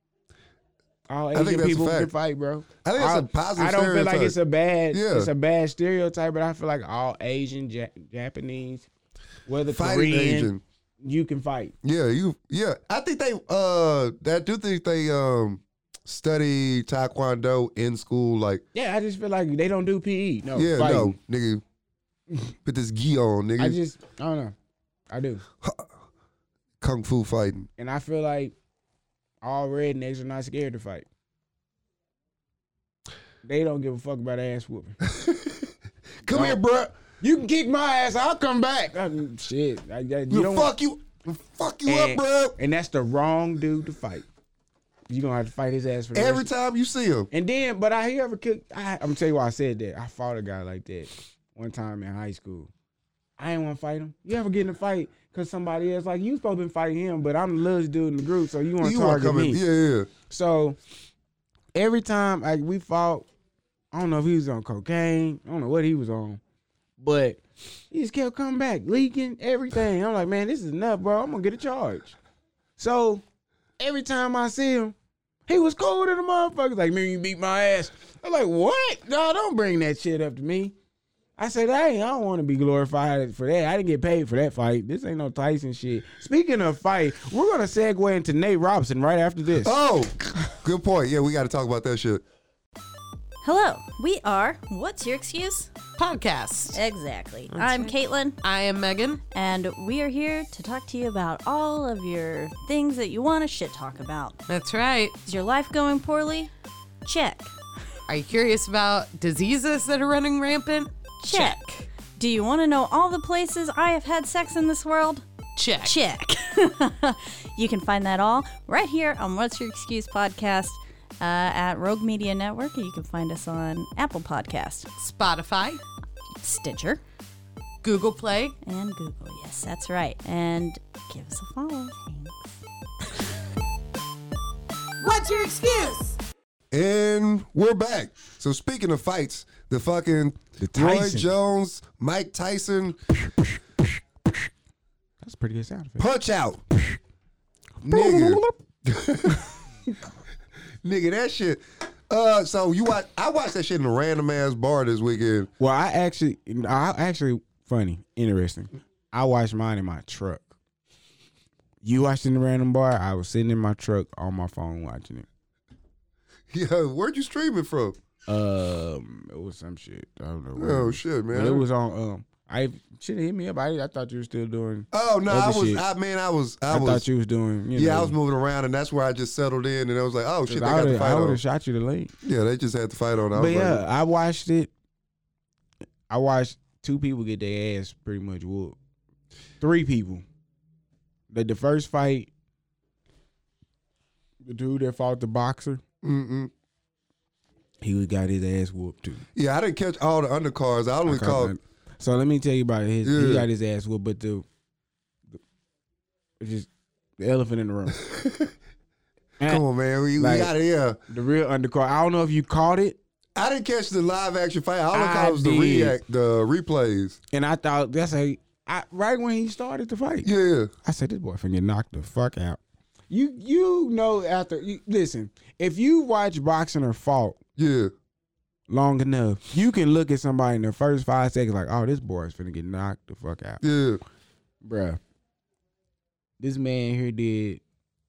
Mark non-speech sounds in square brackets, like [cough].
All think Asian that's a people can fact. fight, bro. I think it's I- a positive. I don't feel like stereotype. it's a bad. Yeah. It's a bad stereotype, but I feel like all Asian, ja- Japanese, whether fighting Korean, Asian. you can fight. Yeah, you. Yeah, I think they. Uh, I do think they um study taekwondo in school. Like, Yeah, I just feel like they don't do PE. No, yeah, Oh, fighting. no, [laughs] nigga, put this gi on, nigga. I just I don't know. I do. Kung fu fighting. And I feel like all rednecks are not scared to fight. They don't give a fuck about ass whooping. Come here, bruh. [laughs] You can kick my ass, I'll come back. I mean, shit, I, I- you You don't. fuck you. Fuck you up, And- bruh. And that's the wrong dude to fight. You gonna have to fight his ass for the Every rest. time you see him. And then, but I he ever kicked. I, I'm gonna tell you why I said that. I fought a guy like that one time in high school. I didn't want to fight him. You ever get in a fight because somebody else like you supposed to been fighting him, but I'm the littlest dude in the group, so you want to You want to target come me? in? Yeah, yeah. So every time like we fought, I don't know if he was on cocaine, I don't know what he was on, but he just kept coming back, leaking everything. I'm like, man, this is enough, bro. I'm gonna get a charge. So every time I see him, he was cool to the motherfuckers. Like, man, you beat my ass. I'm like, what? No, don't bring that shit up to me. I said, hey, I don't want to be glorified for that. I didn't get paid for that fight. This ain't no Tyson shit. Speaking of fight, we're gonna segue into Nate Robinson right after this. Oh, good point. Yeah, we got to talk about that shit. Hello, we are What's Your Excuse? Podcast. Exactly. I'm Caitlin, I am Megan. and we are here to talk to you about all of your things that you want to shit talk about. That's right. Is your life going poorly? Check. Are you curious about diseases that are running rampant? Check. Do you want to know all the places I have had sex in this world? Check. Check. [laughs] you can find that all right here on What's Your Excuse podcast uh, at Rogue Media Network. You can find us on Apple Podcast, Spotify, Stitcher, Google Play. and Google. Yes, that's right. And give us a follow. Thanks. What's your excuse? And we're back. So speaking of fights, the fucking The Roy Tyson. Jones, Mike Tyson That's a pretty good sound effect. punch out. Nigga. Nigga, that shit. Uh so you watch I watched that shit in a random ass bar this weekend. [laughs] Well, I actually, I actually, funny, interesting. I watched mine in my truck. You watched in the random bar. I was sitting in my truck on my phone watching it. Yeah, where'd you stream it from? Um, it was some shit. I don't know. what it Oh was. shit, But man. it was on. Um, I should hit me up. I, I thought you were still doing. Oh no, I other was shit. I mean I was I, I, was thought you was doing. You Yeah, know, I was moving around and that's where I just settled in and I was like, oh 'cause shit, they I got the would've- fight I would on. have shot you the link. Yeah, they just had the fight on. I But was yeah, like, I watched it. I watched two people get their ass pretty much whooped. Three people. But the first fight, the dude that fought the boxer, mm-mm. he was got his ass whooped too. yeah, I didn't catch all the undercards. I only I can't caught remember. So let me tell you about his. Yeah. He got his ass whooped, but the, the just the elephant in [laughs] the room. Come on, man, we, Like- we got here. the real undercard. I don't know if you caught it. I didn't catch the live action fight. All I I caught was the did. react, the replays. And I thought that's a I, right when he started the fight. Yeah, I said this boy finna knock the fuck out. You you know after you listen, if you watch boxing or fought yeah. long enough, you can look at somebody in the first five seconds like, oh, this boy is finna get knocked the fuck out. Yeah, Bruh. This man here did